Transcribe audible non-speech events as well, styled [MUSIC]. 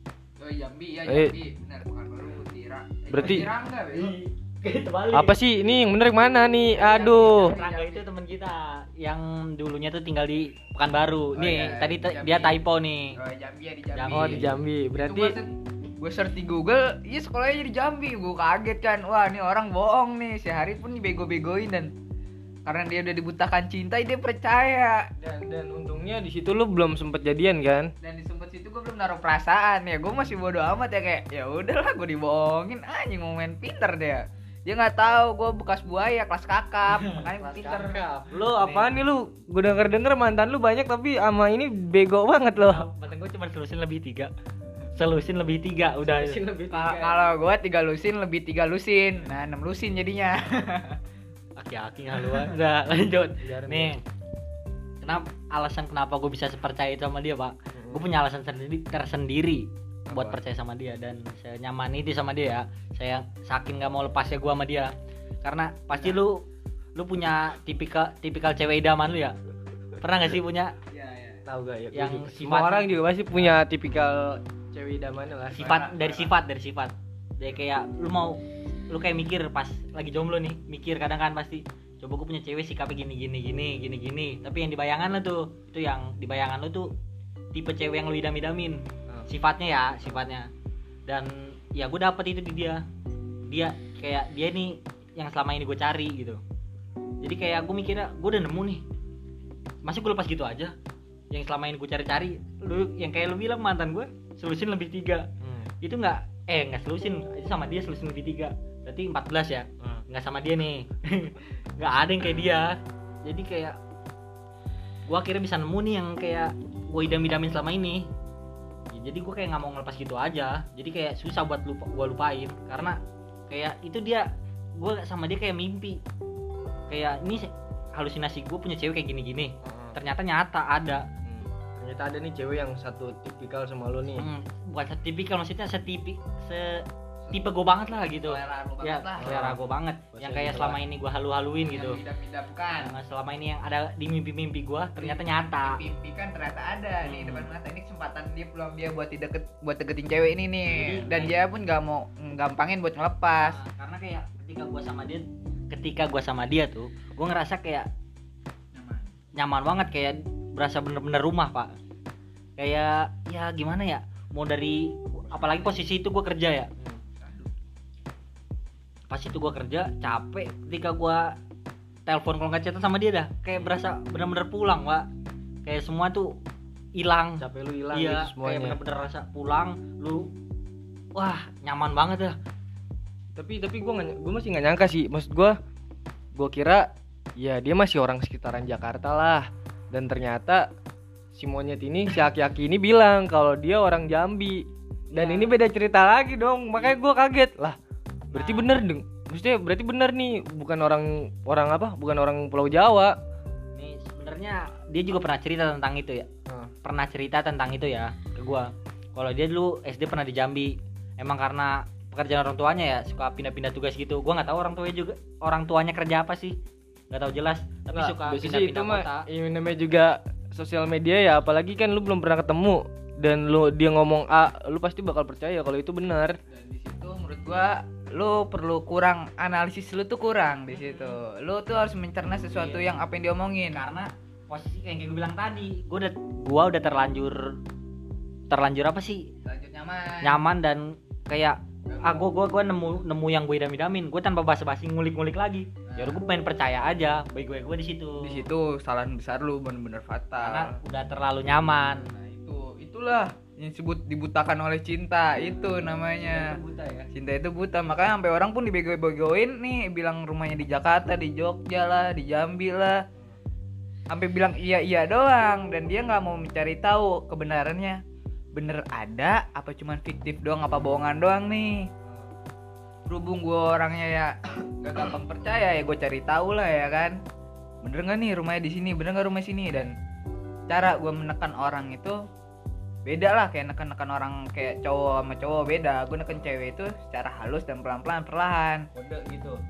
oh Jambi ya Eh. Jambi benar Pekanbaru Tira eh, Berarti- Tirangga. Apa sih ini yang bener yang mana nih? Aduh. Rangga itu teman kita yang dulunya tuh tinggal di Pekanbaru. Oh, nih, iya, tadi di Jambi. dia typo nih. oh Jambi ya di Jambi Oh, di Jambi. Berarti gue search di Google, iya sekolahnya di Jambi. Gue kaget kan, wah ini orang bohong nih. Sehari pun dibego-begoin dan karena dia udah dibutakan cinta dia percaya dan dan untungnya di situ lu belum sempet jadian kan dan di sempet situ gue belum naruh perasaan ya gue masih bodoh amat ya kayak ya udahlah gue dibohongin anjing mau main pinter dia dia nggak tahu gue bekas buaya kelas kakap. [LAUGHS] Makanya pinter. lu apaan nih lu? Gue denger denger mantan lu banyak tapi ama ini bego banget lo mantan gue cuma selusin lebih tiga. Selusin lebih tiga udah. Lebih kalau gue tiga lusin lebih tiga lusin. Nah enam lusin jadinya. [LAUGHS] Aki-aki lu udah [LAUGHS] lanjut. Nih. kenapa alasan kenapa gue bisa percaya itu sama dia pak? Gue punya alasan sendiri tersendiri buat percaya sama dia dan saya nyaman itu sama dia ya. Saya saking nggak mau lepasnya gue sama dia. Karena pasti lu lu punya tipikal tipikal cewek idaman lu ya. Pernah gak sih punya? Tahu gak ya? Yang yang sifat- semua orang juga pasti punya tipikal cewek idamannya lah. Sifat dari sifat dari sifat. Dari kayak lu mau lu kayak mikir pas lagi jomblo nih. Mikir kadang kan pasti coba gue punya cewek sikapnya gini gini gini gini gini. Tapi yang di bayangan lu tuh itu yang di bayangan lu tuh tipe cewek yang lu idam idamin. Sifatnya ya sifatnya. Dan ya gue dapet itu di dia. Dia kayak dia nih yang selama ini gue cari gitu. Jadi kayak gue mikirnya gue udah nemu nih. Masih gue lepas gitu aja? Yang selama ini gue cari-cari lu yang kayak lu bilang mantan gue selusin lebih tiga. Hmm. itu nggak eh nggak selusin itu sama dia selusin lebih tiga. Berarti 14 ya? Hmm. nggak sama dia nih. [LAUGHS] Nggak ada yang kayak dia. Jadi kayak gua akhirnya bisa nemu nih yang kayak gue idam idamin selama ini jadi gue kayak nggak mau ngelepas gitu aja. Jadi kayak susah buat lupa gua lupain. Karena kayak itu dia gue sama dia kayak mimpi. Kayak ini halusinasi gue punya cewek kayak gini-gini. Hmm. ternyata nyata ada. Hmm. ternyata ada nih cewek yang satu tipikal sama lu nih. Hmm, bukan setipikal maksudnya setipi se tipe gue banget lah gitu. Selera lu ya banget lah. selera gue banget. Bahasa yang kayak selama ini gue halu-haluin gitu. Yang Nah, selama ini yang ada di mimpi-mimpi gue ternyata nyata. mimpi kan ternyata ada nih Hmm. depan mata. Ini kesempatan dia peluang dia buat deket buat deketin cewek ini nih. Jadi, dan kayak- dia pun nggak mau gampangin buat ngelepas. Nah, karena kayak ketika gue sama dia ketika gue sama dia tuh gue ngerasa kayak nyaman banget kayak berasa bener-bener rumah pak. Kayak ya gimana ya mau dari apalagi posisi itu gue kerja ya pas itu gue kerja capek ketika gue telepon kalau nggak chatan sama dia dah. Kayak berasa bener-bener pulang pak. Kayak semua tuh hilang. Capek lu hilang iya gitu kayak semuanya. bener-bener rasa pulang lu wah nyaman banget dah. Tapi tapi gue gue masih nggak nyangka sih. Maksud gue gue kira ya dia masih orang sekitaran Jakarta lah. Dan ternyata si monyet ini si aki-aki ini bilang kalau dia orang Jambi. Dan Iya. ini beda cerita lagi dong. Makanya gue kaget. Lah berarti Nah. bener dong maksudnya berarti bener nih bukan orang orang apa bukan orang Pulau Jawa. Nih sebenarnya dia juga pernah cerita tentang itu ya. Hmm. pernah cerita tentang itu ya ke gua. Kalau dia dulu SD pernah di Jambi. Emang karena pekerjaan orang tuanya ya suka pindah-pindah tugas gitu. Gua nggak tahu orang tuanya juga orang tuanya kerja apa sih. Nggak tahu jelas tapi Nggak, suka pindah-pindah mah kota. ini namanya juga sosial media ya. Apalagi kan lu belum pernah ketemu dan lu dia ngomong A lu pasti bakal percaya kalau itu benar dan di situ menurut gua lu perlu kurang analisis lu tuh kurang di situ. Lu tuh harus mencerna sesuatu Iya. yang apa yang diomongin. Karena posisi kayak yang gue bilang tadi gua udah gua udah terlanjur terlanjur apa sih? Lanjut nyaman. Nyaman dan kayak ah gua gua gua nemu nemu yang gue idam idamin gue tanpa basa-basi ngulik-ngulik lagi. Ya udah gue main percaya aja baik gue gue di situ. Di situ kesalahan besar lu bener-bener karena fatal udah terlalu nyaman. Nah itu itulah yang disebut dibutakan oleh cinta itu namanya. buta ya? Cinta itu buta. Makanya sampai orang pun dibego-begoin nih bilang rumahnya di Jakarta di Jogja lah di Jambi lah. Sampai bilang iya iya doang dan dia nggak mau mencari tahu kebenarannya. Bener ada apa cuman fiktif doang apa bohongan doang nih? Berhubung gue orangnya ya [COUGHS] gak gampang percaya ya gue cari tahu lah ya kan. Bener nggak nih rumahnya di sini? Bener nggak rumah sini? Dan cara gue menekan orang itu beda lah kayak neken-neken orang kayak cowok sama cowok beda. Gue neken cewek itu secara halus dan pelan-pelan perlahan. Kode gitu.